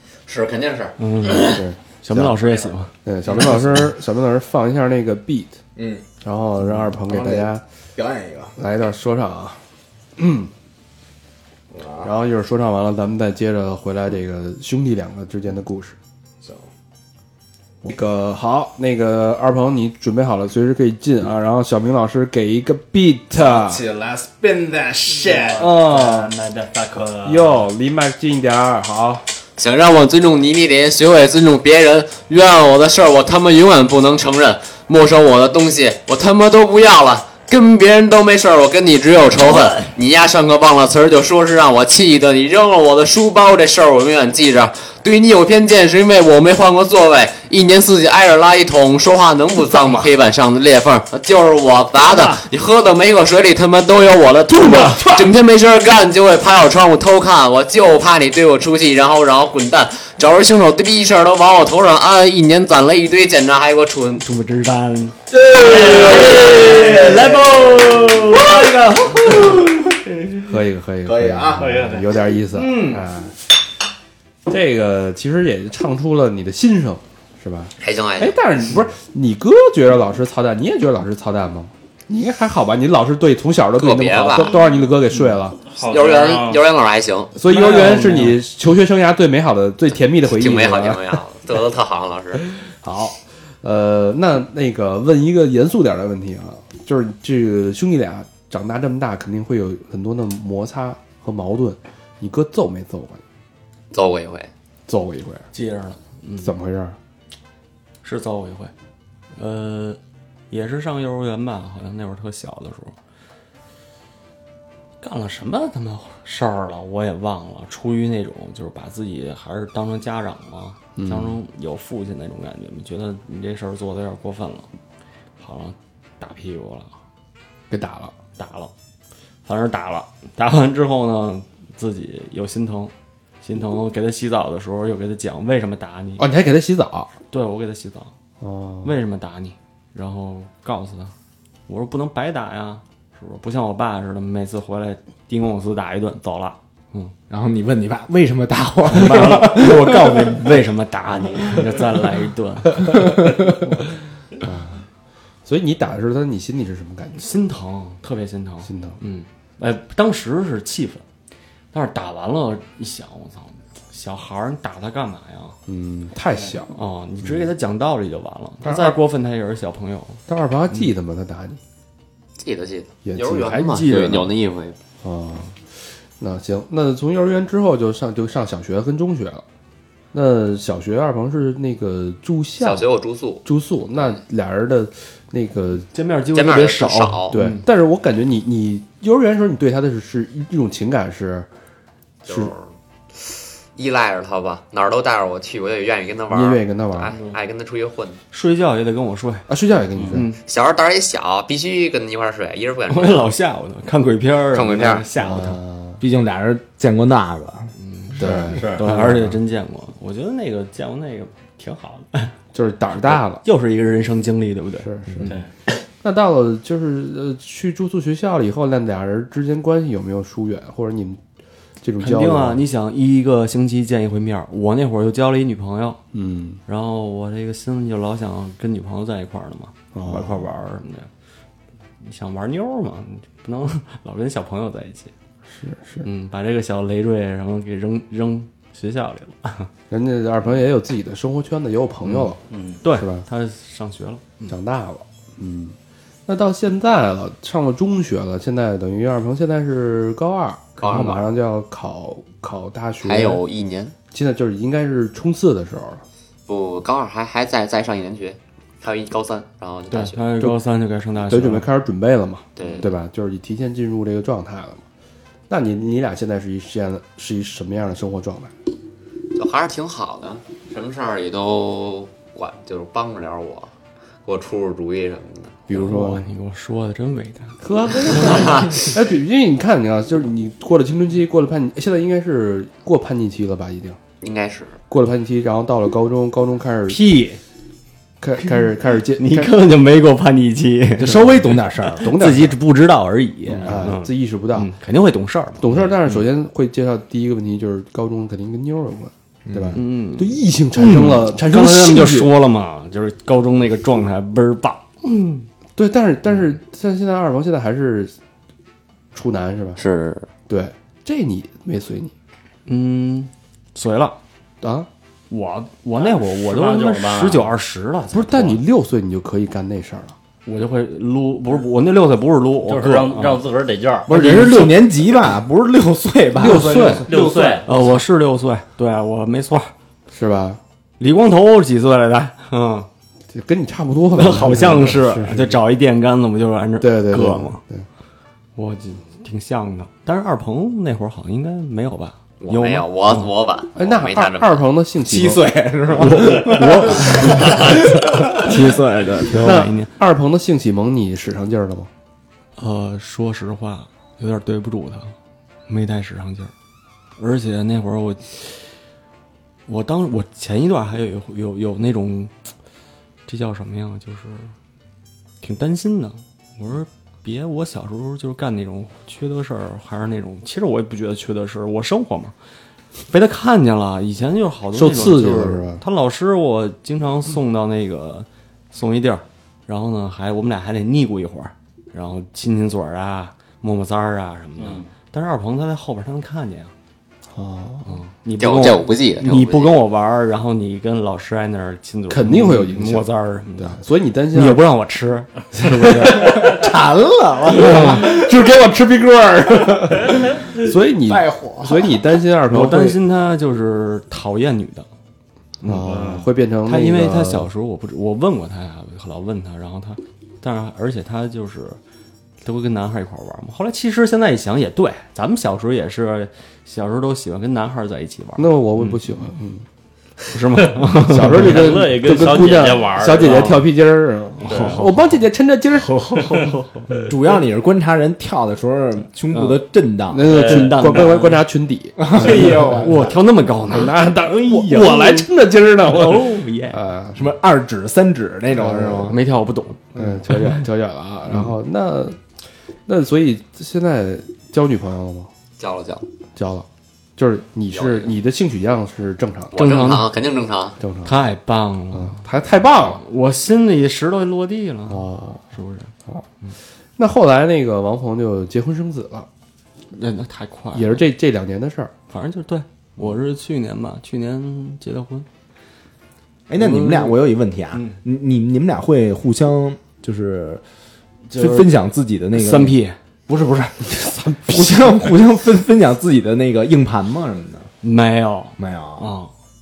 是肯定是，对，小明老师也喜欢。对，小明老师，小明老师放一下那个 beat，嗯，然后让二鹏给大家表演一个，来一段说唱啊，嗯， 然后一会儿说唱完了，咱们再接着回来这个兄弟两个之间的故事。行，那个好，那个二鹏，你准备好了，随时可以进啊。然后小明老师给一个 beat，起来 spin that shit，嗯，哟，离麦近一点儿，好，想让我尊重你，你得学会尊重别人。冤枉我的事儿，我他妈永远不能承认；没收我的东西，我他妈都不要了。跟别人都没事儿，我跟你只有仇恨。 你丫上课忘了词儿，就说是让我气的。你扔了我的书包，这事儿我永远记着。对你有偏见，是因为我没换过座位。一年四季挨着垃圾桶，说话能不脏吗？黑板上的裂缝就是我砸的。你喝的每口水里他妈都有我的吐沫。整天没事儿干，就会趴我窗户偷看。我就怕你对我出气，然后然后滚蛋。找着凶手，第一事儿都往我头上安。一年攒了一堆检查，还给我蠢。朱之山，喝一个，喝一个，可以啊，有点意思，嗯，这个其实也唱出了你的心声，是吧？ 还行还哎行，，但是你不是你哥觉得老师操蛋，你也觉得老师操蛋吗？你应该还好吧？你老师对从小都对你那么好，个别都吧都让你的哥给睡了，好幼儿园事儿啊幼儿园老师还行，所以幼儿园是你求学生涯最美好的、最甜蜜的回忆，啊挺美好是挺吧美好， 对我都特好，老师。好，呃，那那个问一个严肃点的问题啊，就是这个兄弟俩长大这么大，肯定会有很多的摩擦和矛盾。你哥揍没揍过你？揍过一回，揍过一回，记着了，怎么回事？是揍我一回。呃，也是上幼儿园吧，好像那会儿特小的时候，干了什么他妈事儿了，我也忘了。出于那种就是把自己还是当成家长嘛，当成有父亲那种感觉，觉得你这事儿做的有点过分了，好像打屁股了。给打了，打了，反正打了。打完之后呢，自己又心疼，心疼。给他洗澡的时候又给他讲为什么打你。哦，你还给他洗澡，对我给他洗澡，哦，为什么打你？然后告诉他，我说不能白打呀，是不是？不像我爸似的，每次回来叮咣五四打一顿走了。嗯，然后你问你爸为什么打我，完了， 我告诉你为什么打你，你就再来一顿，所以你打的时候，他你心里是什么感觉？心疼，特别心疼。心疼，嗯，哎，当时是气愤，但是打完了，一想，我操，小孩儿你打他干嘛呀？嗯，太小，哦，你直接给他讲道理就完嗯了。他但是再过分，他也是小朋友。但二宝还记得吗？他打你记得记得，也幼儿记得还园嘛，记得有呢有那衣服也哦，那行，那从幼儿园之后就上就上小学跟中学了。那小学二鹏是那个住校小，学我住宿，住宿，那俩人的那个见面机会见特面别也少，少，对，但是我感觉你你幼儿园的时候，你对他的是是一种情感是就是依赖着他吧，哪儿都带着我去，我也愿意跟他玩你也儿，愿意跟他玩爱爱跟他出去混。睡觉也得跟我睡。啊，睡觉也跟你睡，小时候胆儿也小，必须跟他一块儿睡，一人不敢我睡也。老吓唬他，看鬼片儿啊，看鬼片儿吓唬他。 毕竟俩人见过那个，对，对，而且真见过。我觉得那个见过那个挺好的，就是胆儿大了。又是一个人生经历，对不对？是是，对那到了就是呃，去住宿学校了以后，那俩人之间关系有没有疏远，或者你们这种肯交定流？啊！你想一个星期见一回面儿，我那会儿又交了一女朋友，嗯，然后我这个心里就老想跟女朋友在一块儿了嘛，哦我一块儿玩儿什么的。你想玩妞儿嘛，你不能 老跟小朋友在一起。是是，嗯，把这个小累赘什么给扔扔学校里了。人家二鹏也有自己的生活圈子，也有朋友了，对，嗯是吧他上学了，长大了，嗯。那到现在了，上了中学了，现在等于二鹏现在是高二，高二然后吧马上就要考考大学，还有一年，现在就是应该是冲刺的时候了。不，高二还还再再上一年学，还有一高三，然后就大对，学。他高三就该上大学得了，准备开始准备了嘛，对对吧？就是你提前进入这个状态了嘛。那你你俩现在是一现是一什么样的生活状态？就还是挺好的，什么事儿也都管，就是帮着点儿我，给我出出主意什么的。比如说哇，，你给我说的真伟大。呵， 哎，比因为你看你啊，就是你过了青春期，过了叛逆，现在应该是过叛逆期了吧？已经应该是过了叛逆期，然后到了高中，高中开始屁！开开始开始接，你开，根本就没过叛逆期， 就稍微懂点事儿懂点自己只不知道而已。啊，嗯，自己意识不到嗯，肯定会懂事儿嘛。懂事儿。但是首先会介绍第一个问题就是高中肯定跟妞儿有关，对吧？嗯，对异性产生了嗯产生刚了才他兴们趣，就说了嘛，就是高中那个状态倍儿棒。对，但是但是像现在二王现在还是处男是吧？是对，这你没随你嗯，随了。啊？我我那会儿我都他妈十九二十了，不是，但你六岁你就可以干那事儿了。我就会撸，不是我那六岁不是撸，我就是个让啊让自个儿得劲儿。不是人是六年级吧，不是六岁吧？六岁六岁，呃我是六岁，对啊我没错。是吧？李光头几岁来的？嗯，就跟你差不多吧， 好像是，就找一电杆子，不就按这对对对硌嘛。对，我就挺像的，但是二鹏那会儿好像应该没有吧？我没有，有吗，嗯我我晚，哎，我那没他这二么二鹏的性启七蒙，岁是吧？ 七岁的，比我晚一年那。二鹏的性启蒙你使上劲儿了吗？呃，说实话，有点对不住他，没太使上劲儿。而且那会儿我，我当我前一段还有有有有那种，这叫什么呀？就是挺担心的。我说别，我小时候就是干那种缺德事儿，还是那种，其实我也不觉得缺德事儿，我生活嘛。被他看见了，以前就是好多受那种刺激就了是是吧他老师，我经常送到那个送一地儿，然后呢，还我们俩还得腻咕一会儿，然后亲亲嘴儿啊，摸摸腮儿啊什么的。但是二鹏他在后边，他能看见啊。哦，你不这跟我这我不记得，这我你记不跟我玩儿，然后你跟老师在那儿亲嘴儿，肯定会有影响啊摸腮儿什么的。所以你担心你又不让我吃，是不是？馋了，就给我吃冰棍儿， 所以你带火所以你担心二鹏我会担心他就是讨厌女的。啊，会变成嗯他那因为个他小时候我不知，我问过他呀，老问他，然后他但是而且他就是都跟男孩一块玩嘛。后来其实现在一想也对，咱们小时候也是，小时候都喜欢跟男孩在一起玩，那我我不喜欢， 嗯，是吗？ 小时候就跟乐也跟就跟小姑娘姐姐玩儿小姐姐是吧跳皮筋儿，啊我帮姐姐抻着筋儿， 主要你是观察人跳的时候胸部的震荡。那个群震荡观观的观察群底，哎呦，哇，跳那么高呢！ 那当我我来抻着筋儿呢，我哦耶！啊，什么二指三指那种是吗？没跳我不懂，嗯，扯远扯远了啊，然后那那所以现在交女朋友了吗？交了交了，交了，就是你有是你的性取向是正常的，我正正常常，肯定正常。正常，太棒了！嗯，还太棒了我心里石头落地了，哦。是不是？嗯那后来那个王鹏就结婚生子了，那那太快了，也是这这两年的事儿。反正就对我是去年吧，去年结的婚，哎，那你们嗯俩，我有一问题啊，你你你们俩会互相就是就是分分享自己的那个三 P 不是不是三 P，互相互相分分享自己的那个硬盘吗什么的？没有。没有，啊、